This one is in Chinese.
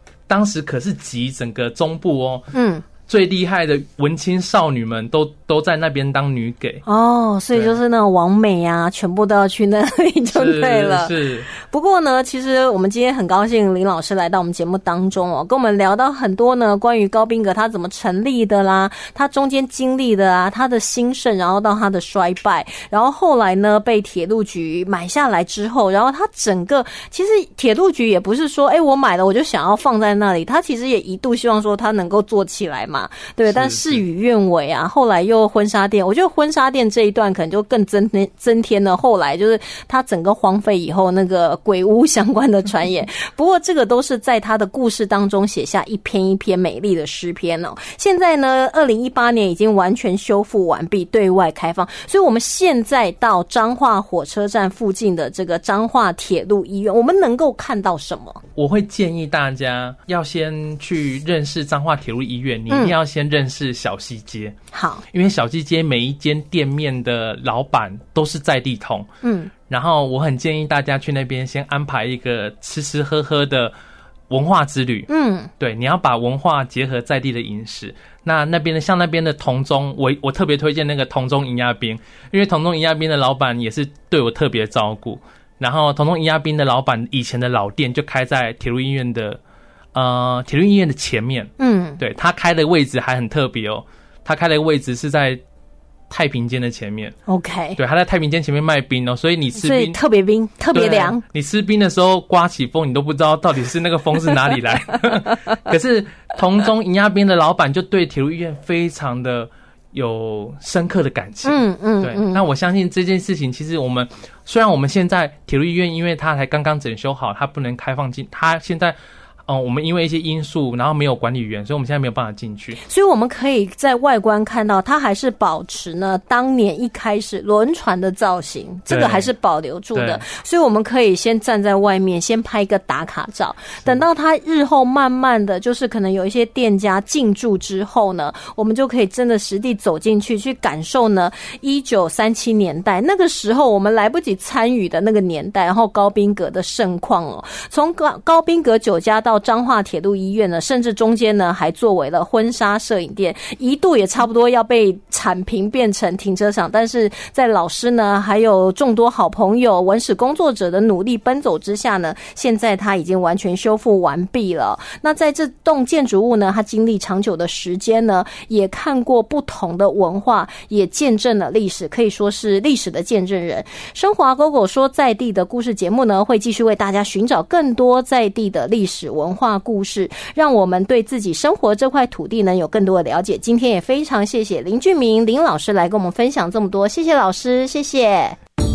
当时可是集整个中部哦嗯，最厉害的文青少女们都都在那边当女给，哦，所以对就是那种王美啊，全部都要去那里就是对了。是，不过呢，其实我们今天很高兴林老师来到我们节目当中哦，跟我们聊到很多呢关于高宾格他怎么成立的啦，他中间经历的啊，他的兴盛，然后到他的衰败，然后后来呢被铁路局买下来之后，然后他整个其实铁路局也不是说哎我买了我就想要放在那里，他其实也一度希望说他能够做起来嘛，对，是但是事与愿违啊，后来又婚纱店，我觉得婚纱店这一段可能就更增添增添了后来就是他整个荒废以后那个鬼屋相关的传言。不过这个都是在他的故事当中写下一篇一篇美丽的诗篇哦。现在呢，二零一八年已经完全修复完毕，对外开放，所以我们现在到彰化火车站附近的这个彰化铁路医院，我们能够看到什么？我会建议大家要先去认识彰化铁路医院，你一嗯定要先认识小西街，好，因为小西街每一间店面的老板都是在地通，嗯，然后我很建议大家去那边先安排一个吃吃喝喝的文化之旅。嗯，对，你要把文化结合在地的饮食。那那边的像那边的同中，我我特别推荐那个同中银亚冰，因为同中银亚冰的老板也是对我特别照顾。然后同中银亚冰的老板以前的老店就开在铁路医院的呃铁路医院的前面，嗯，对他开的位置还很特别哦，他开的位置是在太平间的前面， ，OK，对，他在太平间前面卖冰哦，所以你吃所以冰特别冰，特别对凉，。你吃冰的时候刮起风，你都不知道到底是那个风是哪里来。 可是同中银亚冰的老板就对铁路医院非常的有深刻的感情。嗯嗯对，嗯，那我相信这件事情，其实我们虽然我们现在铁路医院，因为它才刚刚整修好，它不能开放进，它现在，嗯、我们因为一些因素，然后没有管理员，所以我们现在没有办法进去。所以我们可以在外观看到，它还是保持呢当年一开始轮船的造型，这个对还是保留住的对。所以我们可以先站在外面，先拍一个打卡照。等到它日后慢慢的就是可能有一些店家进驻之后呢，我们就可以真的实地走进去，去感受呢一九三七年代那个时候我们来不及参与的那个年代，然后高宾格的盛况哦。从高高宾格酒家到彰化铁路医院呢，甚至中间呢还作为了婚纱摄影店，一度也差不多要被铲平变成停车场。但是在老师呢，还有众多好朋友、文史工作者的努力奔走之下呢，现在它已经完全修复完毕了。那在这栋建筑物呢，它经历长久的时间呢，也看过不同的文化，也见证了历史，可以说是历史的见证人。生活啊 g o 说在地的故事节目呢，会继续为大家寻找更多在地的历史文化故事，让我们对自己生活这块土地呢有更多的了解。今天也非常谢谢林俊明林老师来跟我们分享这么多，谢谢老师，谢谢。